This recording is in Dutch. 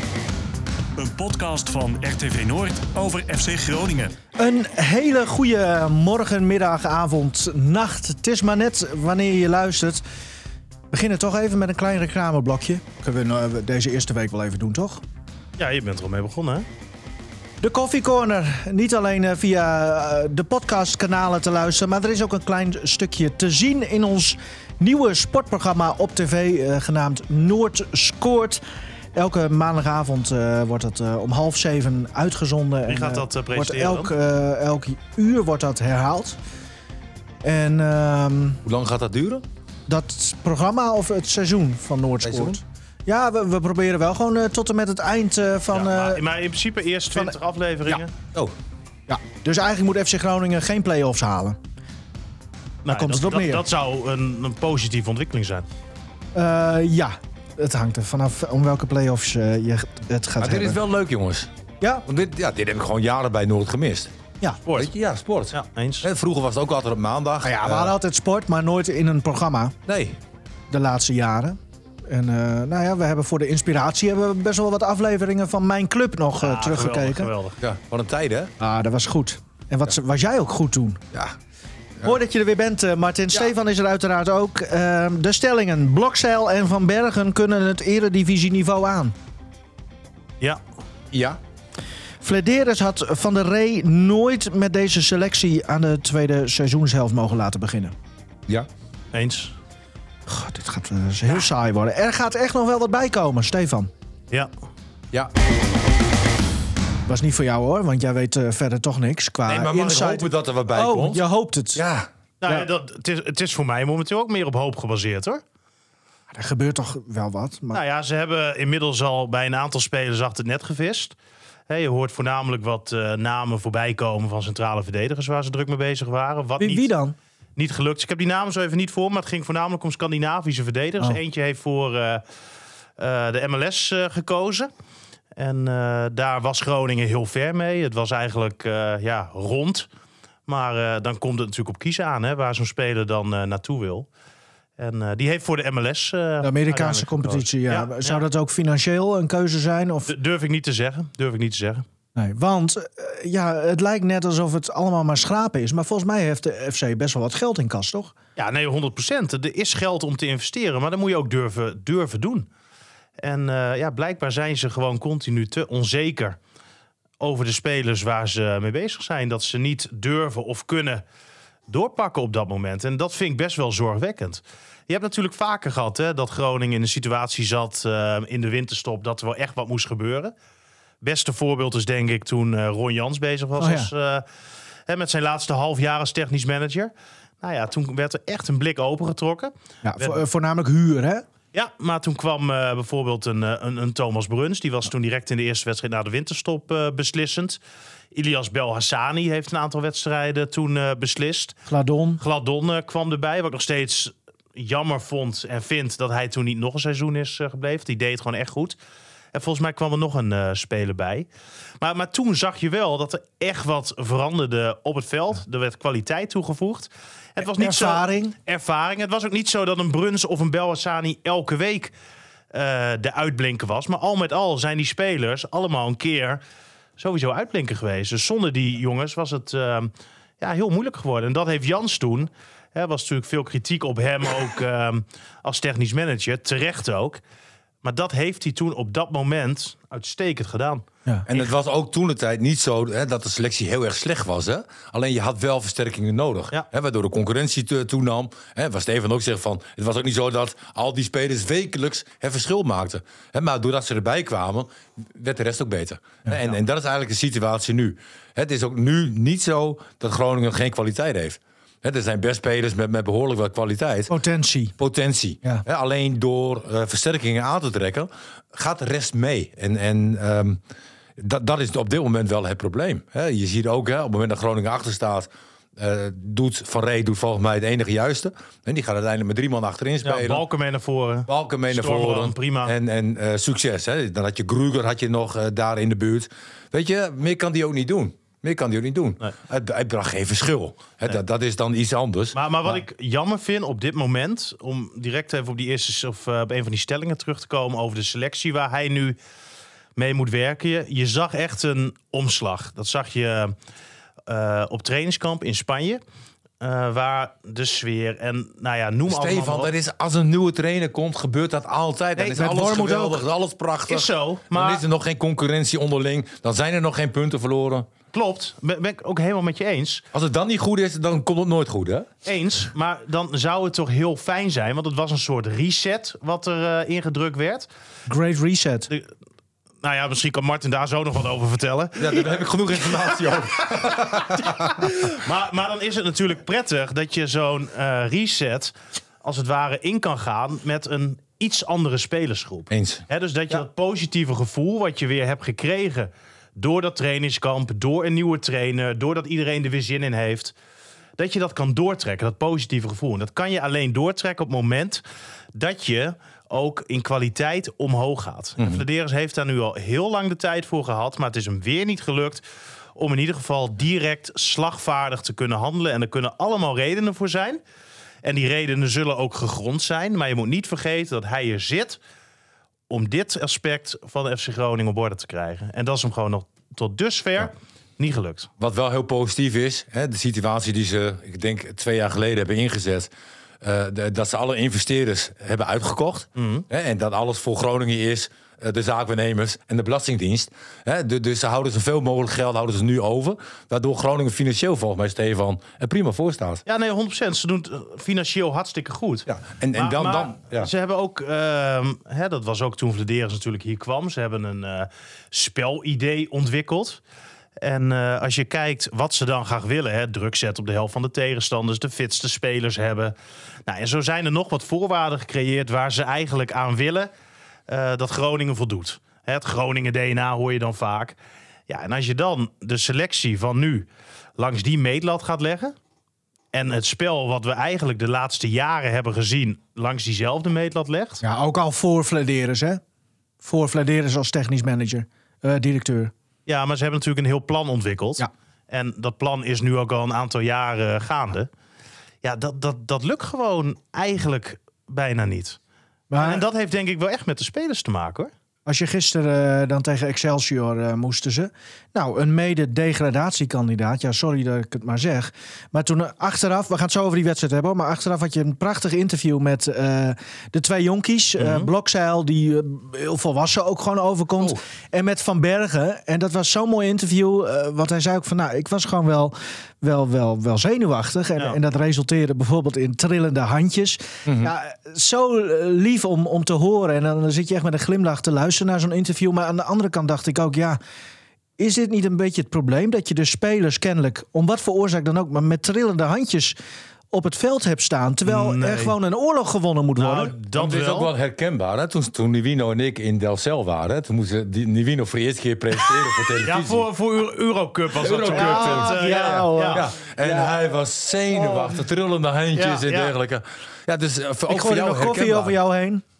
Een podcast van RTV Noord over FC Groningen. Een hele goede morgen, middag, avond, nacht. Het is maar net wanneer je luistert. We beginnen toch even met een klein reclameblokje. Kunnen we nou deze eerste week wel even doen, toch? Ja, je bent er al mee begonnen, hè? De Coffee Corner. Niet alleen eh, via eh, de podcastkanalen te luisteren, maar er is ook een klein stukje te zien in ons nieuwe sportprogramma op tv, eh, genaamd Noord Scoort. Elke maandagavond eh, wordt dat eh, om half zeven uitgezonden. Wie gaat dat, eh, wordt presenteren elk, eh, elk uur wordt dat herhaald. En ehm, Hoe lang gaat dat duren? dat programma of het seizoen van Noordsport? Seizoen? Ja, we, we proberen wel gewoon tot en met het eind eh, van... Ja, maar, maar in principe eerst van- 20 afleveringen. Oh, ja. Dus eigenlijk moet FC Groningen geen play-offs halen. Nou, komt dat, het op dat, neer. dat zou een, een positieve ontwikkeling zijn. Eh, ja, het hangt er vanaf om welke play-offs eh, je het gaat maar dit hebben. is wel leuk, jongens. Ja, Want dit, ja, dit heb ik gewoon jaren bij Noord gemist. ja. Sport. Weet je, ja, sport. Ja, eens. Hè, vroeger was het ook altijd op maandag. Nou ja, we Eh, hadden altijd sport, maar nooit in een programma Nee. de laatste jaren. En eh, nou ja, we hebben voor de inspiratie hebben we best wel wat afleveringen van Mijn Club nog eh, Ah, teruggekeken. Geweldig, geweldig. Ja, wat een tijd, hè? Ah, dat was goed. En wat was jij ook goed toen? Ja. Mooi dat je er weer bent, eh, Martin. Stefan is er uiteraard ook. Ehm, de stellingen. Blokzeil en Van Bergen kunnen het eredivisieniveau aan. Ja, Ja. Flederis had Van der Rey nooit met deze selectie aan de tweede seizoenshelft mogen laten beginnen. Ja. eens. Goh, dit gaat eh, heel saai worden. Er gaat echt nog wel wat bij komen, Stefan. Ja. Ja. Was niet voor jou hoor, want jij weet eh, verder toch niks qua Nee, maar mag ik hopen dat er wat bij oh, komt? je hoopt het. Ja. Nou, Ja. Dat, het, is, het is voor mij momenteel ook meer op hoop gebaseerd, hoor. Er gebeurt toch wel wat. Maar... Nou ja, ze hebben inmiddels al bij een aantal spelers achter het net gevist. Je hoort voornamelijk wat eh, namen voorbij komen van centrale verdedigers waar ze druk mee bezig waren. Wat wie, niet, wie dan? niet gelukt. Ik heb die namen zo even niet voor, maar het ging voornamelijk om Scandinavische verdedigers. Oh. Eentje heeft voor eh, eh, de MLS eh, gekozen. En eh, daar was Groningen heel ver mee. Het was eigenlijk eh, ja, rond. Maar eh, dan komt het natuurlijk op kiezen aan, hè, waar zo'n speler dan naartoe wil. En die heeft voor de MLS. eh, De Amerikaanse competitie, ja. Zou ja. dat ook financieel een keuze zijn? Of... Durf ik niet te zeggen. Durf ik niet te zeggen. Nee, want ja, het lijkt net alsof het allemaal maar schrapen is. Maar volgens mij heeft de FC best wel wat geld in kas, toch? Ja, nee, 100% Er is geld om te investeren, maar dat moet je ook durven, durven doen. En eh, ja, blijkbaar zijn ze gewoon continu te onzeker over de spelers waar ze mee bezig zijn. Dat ze niet durven of kunnen doorpakken op dat moment. En dat vind ik best wel zorgwekkend. Je hebt natuurlijk vaker gehad hè, dat Groningen in een situatie zat eh, in de winterstop dat er wel echt wat moest gebeuren. Beste voorbeeld is denk ik toen eh, Ron Jans bezig was Oh ja. als, eh, hè, met zijn laatste half jaar als technisch manager. Nou ja, toen werd er echt een blik opengetrokken. Ja, vo- voornamelijk huur, hè? Ja, maar toen kwam eh, bijvoorbeeld een, eh, een, een Thomas Bruns. Die was toen direct in de eerste wedstrijd na de winterstop eh, beslissend. Ilias Belhassani heeft een aantal wedstrijden toen beslist. Gladon. Gladon kwam erbij, wat ik nog steeds jammer vond en vind dat hij toen niet nog een seizoen is gebleven. Die deed het gewoon echt goed. En volgens mij kwam er nog een eh, speler bij. Maar, maar toen zag je wel dat er echt wat veranderde op het veld. Er werd kwaliteit toegevoegd. Het was niet Ervaring. Zo, ervaring. Het was ook niet zo dat een Bruns of een Belhassani elke week eh, de uitblinker was. Maar al met al zijn die spelers allemaal een keer sowieso uitblinker geweest. Dus zonder die jongens was het eh, ja, heel moeilijk geworden. En dat heeft Jans toen. Er was natuurlijk veel kritiek op hem ook eh, als technisch manager. Terecht ook. Maar dat heeft hij toen op dat moment uitstekend gedaan. Ja. En het was ook toen de tijd niet zo hè, dat de selectie heel erg slecht was. Hè? Alleen je had wel versterkingen nodig. Ja. Hè, waardoor de concurrentie to- toenam. Hè, waar Steven ook zegt van. Het was ook niet zo dat al die spelers wekelijks het verschil maakten. Hè, maar doordat ze erbij kwamen, werd de rest ook beter. Hè, en, en dat is eigenlijk de situatie nu. Het is ook nu niet zo dat Groningen geen kwaliteit heeft. Hè, er zijn best spelers met, met behoorlijk wat kwaliteit Potentie. potentie. Ja. Hè, alleen door eh, versterkingen aan te trekken, gaat de rest mee. En, en ehm, dat, dat is op dit moment wel het probleem. Hè. Je ziet ook, hè, op het moment dat Groningen achter staat, eh, doet Van Rey doet volgens mij het enige juiste. En die gaat uiteindelijk met drie man achterin Ja, spelen. Balken mee naar voren. Balken mee naar voren. prima. En, en eh, succes. Hè. Dan had je Gruger had je nog daar in de buurt. Weet je, meer kan die ook niet doen. Meer kan hij ook niet doen. Nee. Hij, hij bracht geen verschil. Dat, dat is dan iets anders. Maar, maar wat ik jammer vind op dit moment, om direct even op die eerste of eh, op een van die stellingen terug te komen over de selectie waar hij nu mee moet werken. Je, je zag echt een omslag. Dat zag je eh, op trainingskamp in Spanje. eh, waar de sfeer en nou ja, noem allemaal Stefan, op. dat is, als een nieuwe trainer komt, gebeurt dat altijd. Dan Nee, is alles geweldig, alles prachtig. Is zo, Dan maar- is er nog geen concurrentie onderling. Dan zijn er nog geen punten verloren. Klopt, ben, ben ik ook helemaal met je eens. Als het dan niet goed is, dan komt het nooit goed, hè? Eens, maar dan zou het toch heel fijn zijn, want het was een soort reset wat er eh, ingedrukt werd. Great Reset. Nou ja, misschien kan Martin daar zo nog wat over vertellen. Ja, daar heb ik genoeg informatie over. Maar, maar dan is het natuurlijk prettig dat je zo'n eh, reset als het ware in kan gaan met een iets andere spelersgroep. Eens. Hè, dus dat je dat positieve gevoel wat je weer hebt gekregen door dat trainingskamp, door een nieuwe trainer, doordat iedereen er weer zin in heeft, dat je dat kan doortrekken, dat positieve gevoel. En dat kan je alleen doortrekken op het moment dat je ook in kwaliteit omhoog gaat. Mm Vladeris heeft daar nu al heel lang de tijd voor gehad, maar het is hem weer niet gelukt om in ieder geval direct slagvaardig te kunnen handelen. En er kunnen allemaal redenen voor zijn. En die redenen zullen ook gegrond zijn. Maar je moet niet vergeten dat hij er zit om dit aspect van de FC Groningen op orde te krijgen. En dat is hem gewoon nog tot dusver niet gelukt. Wat wel heel positief is, hè, de situatie die ze, ik denk, twee jaar geleden hebben ingezet. eh, de- dat ze alle investeerders hebben uitgekocht. Hè, en dat alles voor Groningen is. Eh, de zaakwaarnemers en de Belastingdienst. Hè, du- dus ze houden zoveel mogelijk geld houden ze nu over. Waardoor Groningen financieel volgens mij, Stefan, er prima voor staat. Ja, nee, 100%. Ze doen het eh, financieel hartstikke goed. Ja, en, en Maar- dan, maar dan ja. Ze hebben ook, ehm, hè, dat was ook toen Vladeris natuurlijk hier kwam. Ze hebben een eh, spelidee ontwikkeld. En als je kijkt wat ze dan graag willen, hè, druk zetten op de helft van de tegenstanders, de fitste spelers hebben. Nou, en zo zijn er nog wat voorwaarden gecreëerd waar ze eigenlijk aan willen eh, dat Groningen voldoet. Het Groningen DNA hoor je dan vaak. Ja, en als je dan de selectie van nu langs die meetlat gaat leggen. En het spel wat we eigenlijk de laatste jaren hebben gezien langs diezelfde meetlat legt. Ja, ook al voor Vladeris, hè? Voor Vladeris als technisch manager, eh, directeur. Ja, maar ze hebben natuurlijk een heel plan ontwikkeld. Ja. En dat plan is nu ook al een aantal jaren gaande. Ja, dat, dat, dat lukt gewoon eigenlijk bijna niet. Maar En dat heeft denk ik wel echt met de spelers te maken hoor. als je gisteren eh, dan tegen Excelsior eh, moesten ze. Nou, een mede-degradatiekandidaat. Ja, sorry dat ik het maar zeg. Maar toen eh, achteraf, we gaan het zo over die wedstrijd hebben. Maar achteraf had je een prachtig interview met de twee jonkies. Mhm. Blokzeil, die heel volwassen ook gewoon overkomt. Oh. En met Van Bergen. En dat was zo'n mooi interview. want hij zei ook van, nou, ik was gewoon wel, wel, wel, wel zenuwachtig. En, Ja. en dat resulteerde bijvoorbeeld in trillende handjes. Ja, zo eh, lief om, om te horen. En dan zit je echt met een glimlach te luisteren naar zo'n interview. Maar aan de andere kant dacht ik ook, ja... Is dit niet een beetje het probleem dat je de spelers kennelijk, om wat voor oorzaak dan ook, maar met trillende handjes op het veld hebt staan, terwijl Nee. er gewoon een oorlog gewonnen moet worden? Nou, dat Dat is ook wel herkenbaar. Hè? Toen, toen Nivino en ik in Delcel waren, hè, toen moesten die Nivino voor de eerste keer presenteren voor televisie. Ja, voor, voor Euro- Eurocup was dat Eurocup, ja. Dat, eh, Ja. Ja, en hij was zenuwachtig, trillende handjes Ja, en ja. dergelijke. Ja, dus eh, voor, ook ik voor gooi er jou nog koffie over jou heen.